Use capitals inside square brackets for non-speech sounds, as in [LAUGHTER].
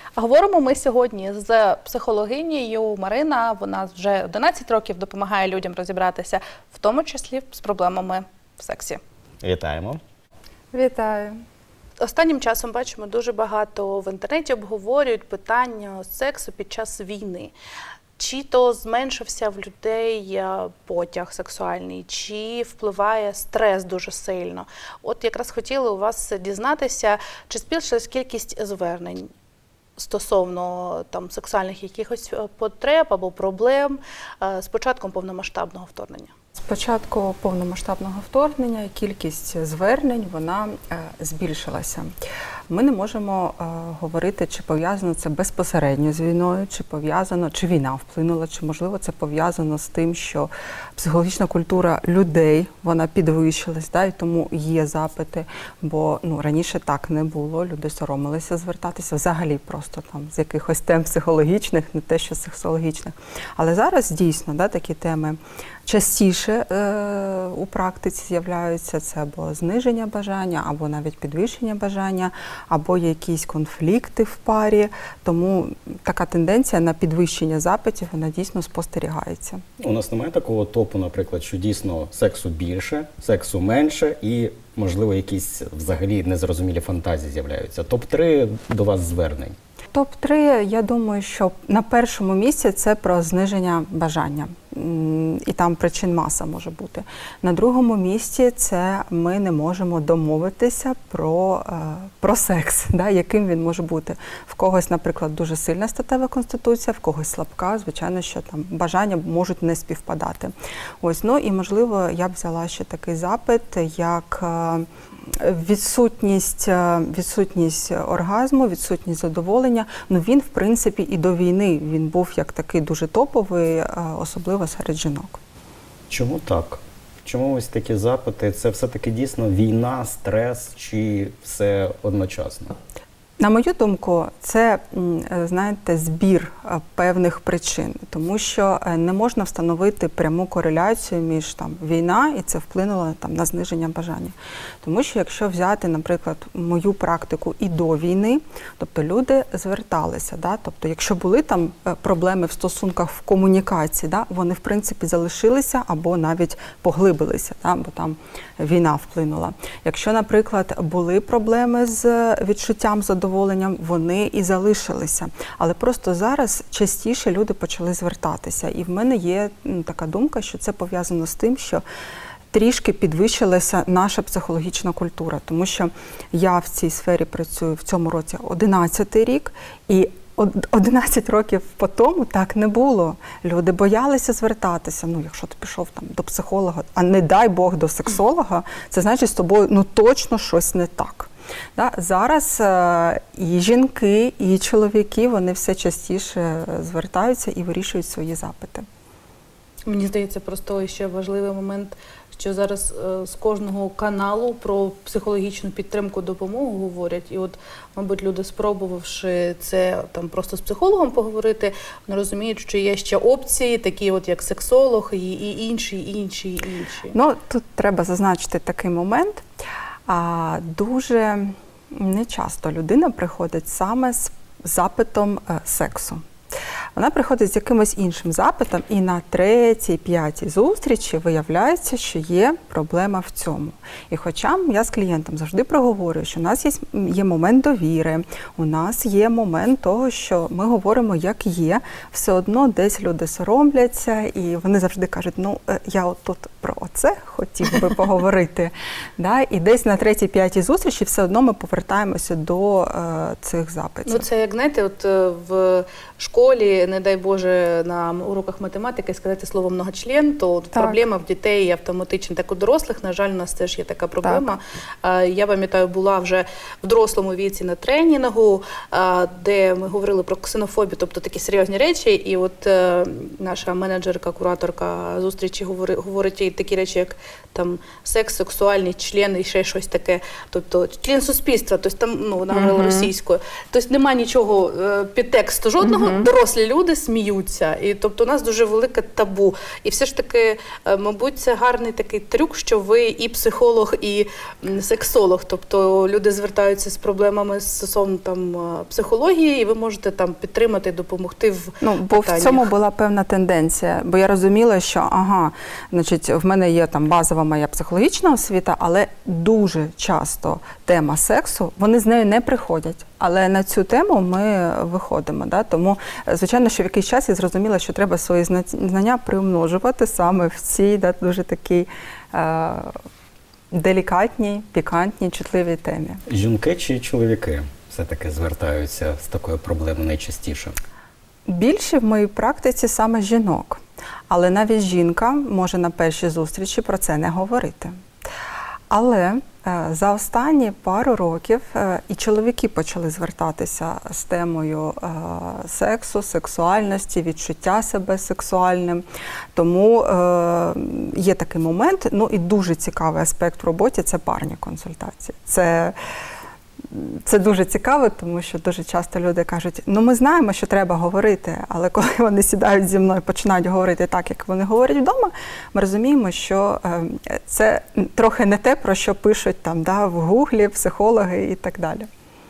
А говоримо ми сьогодні з психологинею Марина. Вона вже 11 років допомагає людям розібратися, в тому числі з проблемами в сексі. Вітаємо. Вітаю. Останнім часом бачимо дуже багато в інтернеті обговорюють питання сексу під час війни. Чи то зменшився в людей е, потяг сексуальний, чи впливає стрес дуже сильно? От якраз хотіли у вас дізнатися, чи збільшилась кількість звернень стосовно там сексуальних якихось е, потреб або проблем е, з початком повномасштабного вторгнення? З початку повномасштабного вторгнення кількість звернень вона збільшилася. Ми не можемо е, говорити, чи пов'язано це безпосередньо з війною, чи пов'язано, чи війна вплинула, чи можливо це пов'язано з тим, що психологічна культура людей вона підвищилась, да, і тому є запити. Бо ну раніше так не було. Люди соромилися звертатися взагалі просто там з якихось тем психологічних, не те, що сексологічних. Але зараз дійсно да, такі теми частіше е, у практиці з'являються це або зниження бажання, або навіть підвищення бажання, або якісь конфлікти в парі. Тому така тенденція на підвищення запитів вона дійсно спостерігається. У нас немає такого топу, наприклад, що дійсно сексу більше, сексу менше, і, можливо, якісь взагалі незрозумілі фантазії з'являються. Топ-3 до вас звернень. Топ-3, я думаю, що на першому місці це про зниження бажання. І там причин маса може бути. На другому місці це ми не можемо домовитися про, е, про секс, [LAUGHS] да, яким він може бути. В когось, наприклад, дуже сильна статева конституція, в когось слабка. Звичайно, що там бажання можуть не співпадати. Ось, ну і можливо, я б взяла ще такий запит, як. Відсутність, е, відсутність оргазму, відсутність задоволення. Ну він, в принципі, і до війни він був як такий дуже топовий, е, особливо серед жінок. Чому так? Чому ось такі запити? Це все-таки дійсно війна, стрес чи все одночасно? На мою думку, це е, знаєте збір е, певних причин, тому що е, не можна встановити пряму кореляцію між там війна і це вплинуло там на зниження бажання. Тому що якщо взяти, наприклад, мою практику і до війни, тобто люди зверталися, да, тобто, якщо були там проблеми в стосунках в комунікації, да, вони в принципі залишилися або навіть поглибилися, да, бо там війна вплинула. Якщо, наприклад, були проблеми з відчуттям задоволенням, вони і залишилися. Але просто зараз частіше люди почали звертатися. І в мене є така думка, що це пов'язано з тим, що трішки підвищилася наша психологічна культура, тому що я в цій сфері працюю в цьому році 11 рік і. Од- 11 років по тому так не було. Люди боялися звертатися. Ну, якщо ти пішов там до психолога, а не дай Бог до сексолога, це значить з тобою ну точно щось не так. Да? Зараз е, і жінки, і чоловіки вони все частіше звертаються і вирішують свої запити. Мені здається, просто ще важливий момент, що зараз е, з кожного каналу про психологічну підтримку допомогу говорять. І от, мабуть, люди, спробувавши це там просто з психологом поговорити, вони розуміють, що є ще опції, такі от як сексолог, і, і інші, і інші, і інші. Ну тут треба зазначити такий момент. А дуже нечасто людина приходить саме з запитом е, сексу. Вона приходить з якимось іншим запитом, і на третій, п'ятій зустрічі виявляється, що є проблема в цьому. І хоча я з клієнтом завжди проговорюю, що у нас є, є момент довіри, у нас є момент того, що ми говоримо, як є, все одно десь люди соромляться, і вони завжди кажуть: ну е, я от тут про оце хотів би поговорити. [LAUGHS] Да? І десь на третій, п'ятій зустрічі все одно ми повертаємося до е, цих запитів. Ну, це як знаєте, от е, в школі, не дай Боже, на уроках математики сказати слово многочлен, то Так. проблема в дітей автоматично. Так у дорослих, на жаль, у нас теж є така проблема. Е, Я пам'ятаю, була вже в дорослому віці на тренінгу, де ми говорили про ксенофобію, тобто такі серйозні речі. І от е, наша менеджерка, кураторка зустрічі говорить і такі речі, як там секс, сексуальний член і ще щось таке. Тобто член суспільства, тобто там ну вона говорила Мгм. російською. Тобто немає нічого е, підтексту жодного. Дорослі люди сміються, і тобто у нас дуже велике табу. І все ж таки, е, мабуть, це гарний такий трюк, що ви і психолог, і сексолог. Тобто люди звертаються з проблемами стосовно там е, психології, і ви можете там підтримати, допомогти в Ну, бо в цьому була певна тенденція, бо я розуміла, що ага, значить, в мене є там базова моя психологічна освіта, але дуже часто тема сексу, вони з нею не приходять. Але на цю тему ми виходимо. Да? Тому, звичайно, що в якийсь час я зрозуміла, що треба свої знання приумножувати саме в цій да, дуже такій е- делікатній, пікантній, чутливій темі. Жінки чи чоловіки все-таки звертаються з такою проблемою найчастіше? Більше в моїй практиці саме жінок, але навіть жінка може на першій зустрічі про це не говорити. Але е, за останні пару років е, і чоловіки почали звертатися з темою е, сексу, сексуальності, відчуття себе сексуальним. Тому є такий момент. Ну і дуже цікавий аспект в роботі це парні консультації. Це це дуже цікаво, тому що дуже часто люди кажуть: ну ми знаємо, що треба говорити, але коли [LAUGHS] вони сідають зі мною і починають говорити так, як вони говорять вдома, ми розуміємо, що е, це трохи не те, про що пишуть там да, в гуглі, психологи і так далі.